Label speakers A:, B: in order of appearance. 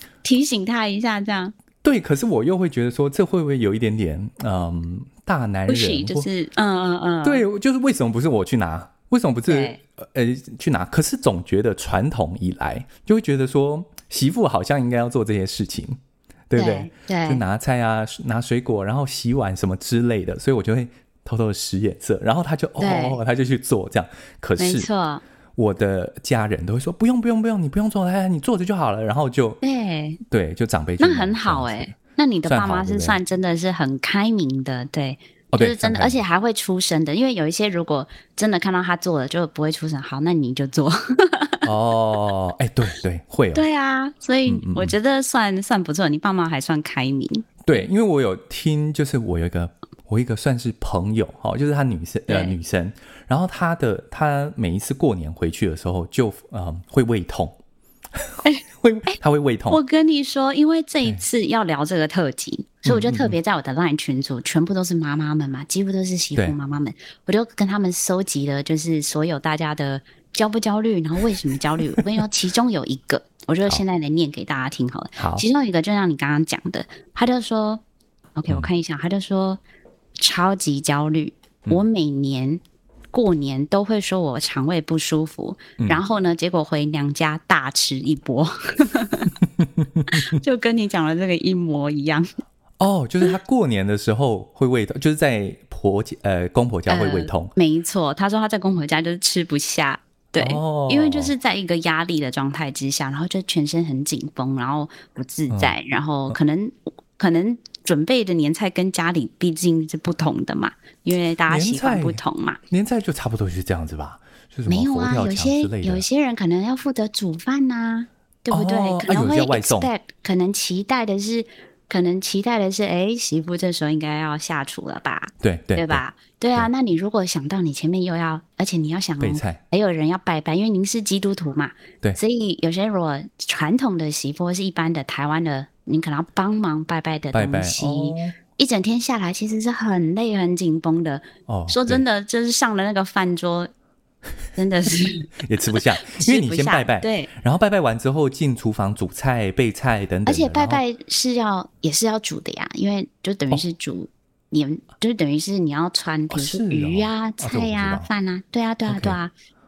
A: 提醒她一下，这样。
B: 对，可是我又会觉得说，这会不会有一点点嗯。大男人
A: 就是嗯嗯嗯，
B: 对，就是为什么不是我去拿？为什么不是呃去拿？可是总觉得传统以来就会觉得说媳妇好像应该要做这些事情，对不对？
A: 对，
B: 就拿菜啊，拿水果，然后洗碗什么之类的，所以我就会偷偷的使眼色，然后他就
A: 对
B: 哦，他就去做这样。可是，没错，我的家人都会说不用不用不用，你不用做，哎，你坐着就好了。然后就
A: 对
B: 对，就长辈就
A: 那很好哎、欸。那你的爸妈是算真的是很开明的，对，
B: 哦、
A: 就是真的，而且还会出声的。因为有一些如果真的看到他做了，就不会出声。好，那你就做。
B: 哦，哎、欸，对对，会、哦。
A: 对啊，所以我觉得算、嗯嗯、算不错。你爸妈还算开明。
B: 对，因为我有听，就是我有一个我一个算是朋友，哦，就是她女生呃女生，然后她的她每一次过年回去的时候就，嗯呃会胃痛。哎，会，他会胃痛。
A: 我跟你说，因为这一次要聊这个特辑，所以我就特别在我的 LINE 群组，全部都是妈妈们嘛，几乎都是媳妇妈妈们，我就跟他们收集了，就是所有大家的焦不焦虑，然后为什么焦虑。我跟你说，其中有一个，我就现在来念给大家听好了。
B: 好，
A: 其中一个就像你刚刚讲的，他就说，OK，我看一下，他就说超级焦虑，我每年。过年都会说我肠胃不舒服，嗯、然后呢，结果回娘家大吃一波，就跟你讲的这个一模一样。
B: 哦，就是他过年的时候会胃痛，就是在婆家呃公婆家会胃痛。
A: 呃、没错，他说他在公婆家就是吃不下，对，哦、因为就是在一个压力的状态之下，然后就全身很紧绷，然后不自在，嗯、然后可能、嗯、可能。准备的年菜跟家里毕竟是不同的嘛，因为大家习惯不同嘛。
B: 年菜就差不多是这样子吧，就是
A: 没有啊，有些有些人可能要负责煮饭呐、啊，对不对？哦、可能会 expect，、啊、可能期待的是，可能期待的是，哎，媳妇这时候应该要下厨了吧？
B: 对对，
A: 对吧？对，对啊，那你如果想到你前面又要，而且你要想还有人要拜拜，因为您是基督徒嘛，
B: 对，
A: 所以有些如果传统的媳妇是一般的台湾的。你可能要帮忙拜拜的东西，拜。拜哦、一整天下来其实是很累很紧绷的。哦，说真的，就是上了那个饭桌，真的是
B: 也吃不下，因为你先拜拜，
A: 对，
B: 然后拜拜完之后进厨房煮菜、备菜等等。
A: 而且拜拜是要也是要煮的呀，因为就等于是煮，你、哦、就等于是你要穿，比如说鱼呀、啊、哦、菜呀、啊、饭啊，对啊，对啊，对啊，